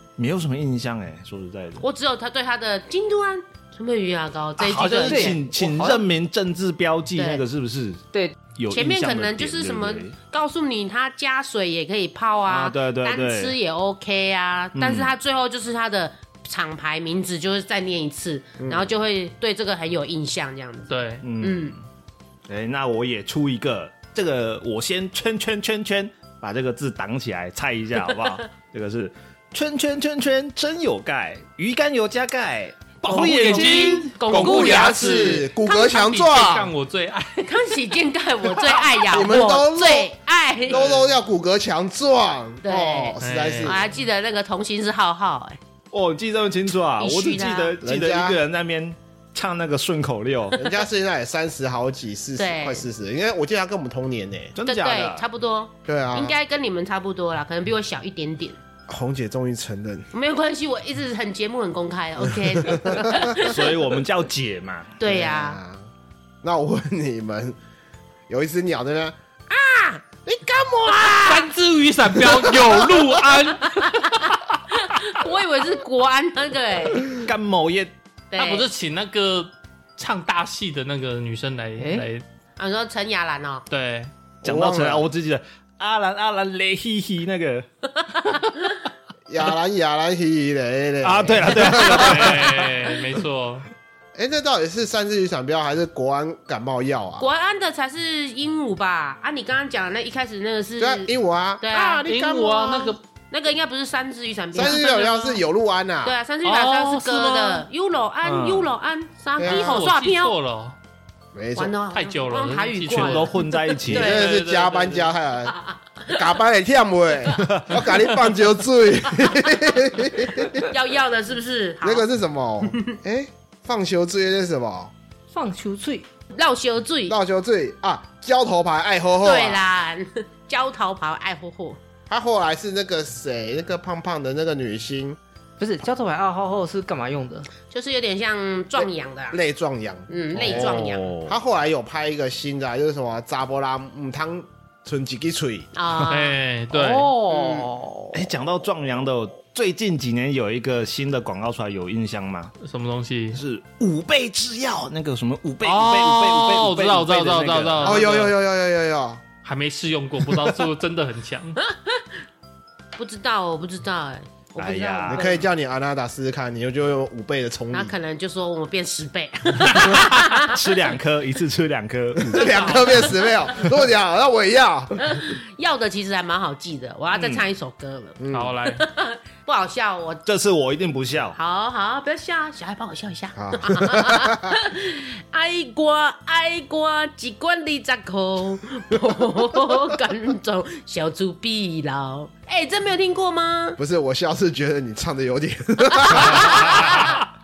没有什么印象哎、说实在的。我只有他对他的京都安川贝鱼牙膏这一好句像的是对请我请好像认明政治标记对那个是不是对，有前印面象可的能点就是对什不么对告诉你，它加水也可以泡啊啊，对对单对吃也 OK 啊，嗯但是它最后就是它的厂牌名字就是再念一次，然后就会对这个很有印象这样子。对，嗯，嗯，哎、那我也出一个，这个我先圈圈圈圈，把这个字挡起来，猜一下好不好？这个是圈圈圈圈真有钙，鱼肝油加钙，保护眼睛。，巩固牙齿，，骨骼杠强壮，我最爱。嗯康喜健钙我最爱 呀，我们都录最爱。都都要骨骼强壮。对哎哦实在是我还记得那个童星是浩浩，哎，哦，记这么清楚啊！你我只续记的啊得记得人家一个人在那边唱那个顺口溜，人家现在也三十好几，四十对快四十，因为我记得他跟我们同年呢。真的对假的对，？差不多，对啊，应该跟你们差不多啦，可能比我小一点点，红姐终于承认，没有关系，我一直很节目很公开，OK， 所以我们叫姐嘛。对啊呀，那我问你们，有一只鸟在那，你干嘛？三只雨伞标有路安，我以为是国安那个哎、欸，干某也对，他不是请那个唱大戏的那个女生来诶来，啊，你说陈雅兰哦，对，讲到我忘陈了啊，我只记得阿兰阿兰雷嘿嘿那个亚兰亚兰嘿嘞嘞啊，对了对了，对，没错，哎，那到底是三只雨伞标还是国安感冒药啊？国安的才是鹦鹉吧？啊，你刚刚讲的那一开始那个是对啊，鹦鹉啊，对啊鹦鹉啊，那个那个应该不是三只雨伞兵，三只雨伞标是有路安呐啊对。啊，三只雨伞兵哦是歌的是，U 罗安嗯 U 罗安三对啊一是吼我刷记飘，错了哦，没错完，了太久了忘台记语过错全了部都混在一起你了对。真的是加班加太加班也忝喂， 我给你放酒 醉。要要的是不是？好 那个是什么？哎，放球醉那是什么？放秋醉，绕修醉，绕啊球醉啊，交头牌爱呵呵。对，啦， 焦桃袍爱霍霍，他后来是那个谁，那个胖胖的那个女星，不是焦头牌二号后是干嘛用的？就是有点像壮阳的、啊，类壮阳。嗯，类壮阳哦他后来有拍一个新的啊、就是什么扎波拉姆汤存几滴水，啊，哎，对，哦，哎，讲到壮阳的，最近几年有一个新的广告出来，有印象吗？什么东西就？是五倍制药那个什么五倍五倍哦五倍我知五倍五倍，道五倍我知道的那个我知道我知道哦，有有有有有有有，还没试用过，不知道是不是真的很强。不知道，我不知道，哎，嗯我不哎知呀道，你可以叫你阿娜达试试看，你就有五倍的冲 力他，可能就说我们变十倍，吃两颗，一次吃两颗，这两颗变十倍哦。如果你好，那我也要。要的其实还蛮好记的。我要再唱一首歌了，好，来，不好笑，我这次我一定不笑。好好不要笑啊，小孩帮我笑一下。好， 爱歌爱歌，一罐二十块，无感动，小猪必老。哎、这没有听过吗？不是，我笑是觉得你唱的有点。